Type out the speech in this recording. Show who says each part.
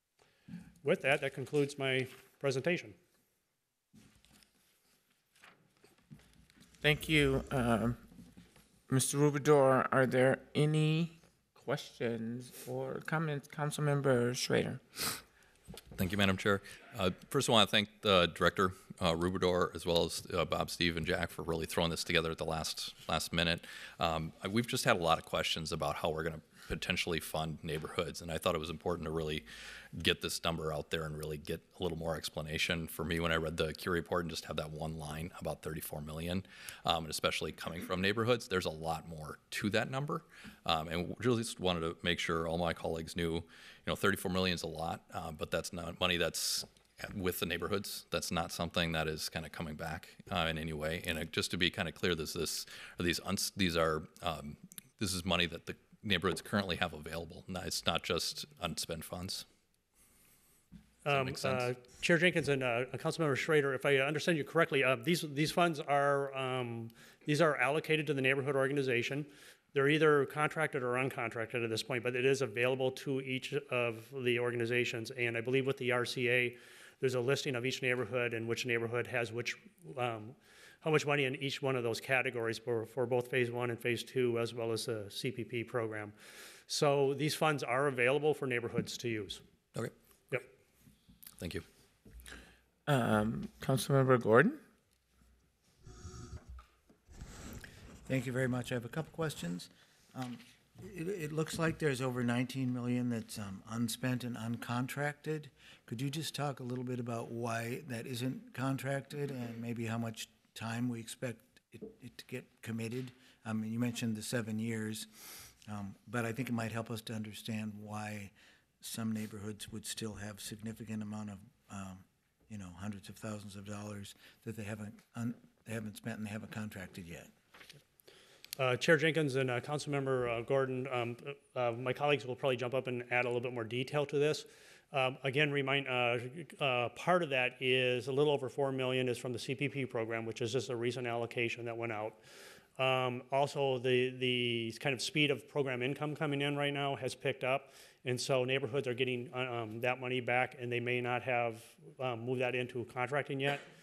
Speaker 1: With that, that concludes my presentation.
Speaker 2: Thank you, um, Mr. Rubedor. Are there any questions or comments, Councilmember Schroeder?
Speaker 3: Thank you, Madam Chair. Uh, First, I want to thank the Director, uh, Rubedor, as well as uh, Bob, Steve, and Jack for really throwing this together at the last, last minute. Um, We've just had a lot of questions about how we're going to potentially fund neighborhoods, and I thought it was important to really get this number out there and really get a little more explanation. For me, when I read the Q report and just have that one line about 34 million, um, and especially coming from neighborhoods, there's a lot more to that number. Um, And really just wanted to make sure all my colleagues knew, you know, 34 million is a lot, uh, but that's not money that's with the neighborhoods. That's not something that is kind of coming back uh, in any way. And uh, just to be kind of clear, this this are these uns, these are um, this is money that the neighborhoods currently have available. It's not just unspent funds. Does that make sense?
Speaker 1: Uh, Chair Jenkins and uh, Councilmember Schroeder, if I understand you correctly, uh, these, these funds are, um, these are allocated to the neighborhood organization. They're either contracted or uncontracted at this point, but it is available to each of the organizations. And I believe with the RCA, there's a listing of each neighborhood and which neighborhood has which, um, how much money in each one of those categories for, for both Phase One and Phase Two, as well as the CPP program. So these funds are available for neighborhoods to use.
Speaker 3: Okay. Thank you.
Speaker 2: Um, Councilmember Gordon?
Speaker 4: Thank you very much. I have a couple questions. Um, It, it looks like there's over 19 million that's um, unspent and uncontracted. Could you just talk a little bit about why that isn't contracted and maybe how much time we expect it, it to get committed? I mean, you mentioned the seven years, um, but I think it might help us to understand why some neighborhoods would still have significant amount of, um, you know, hundreds of thousands of dollars that they haven't, un- they haven't spent and they haven't contracted yet.
Speaker 1: Uh, Chair Jenkins and uh, Councilmember uh, Gordon, um, uh, my colleagues will probably jump up and add a little bit more detail to this. Um, Again, remind, uh, uh, part of that is, a little over 4 million is from the CPP program, which is just a recent allocation that went out. Um, Also, the, the kind of speed of program income coming in right now has picked up, and so neighborhoods are getting uh, um, that money back, and they may not have um, moved that into contracting yet.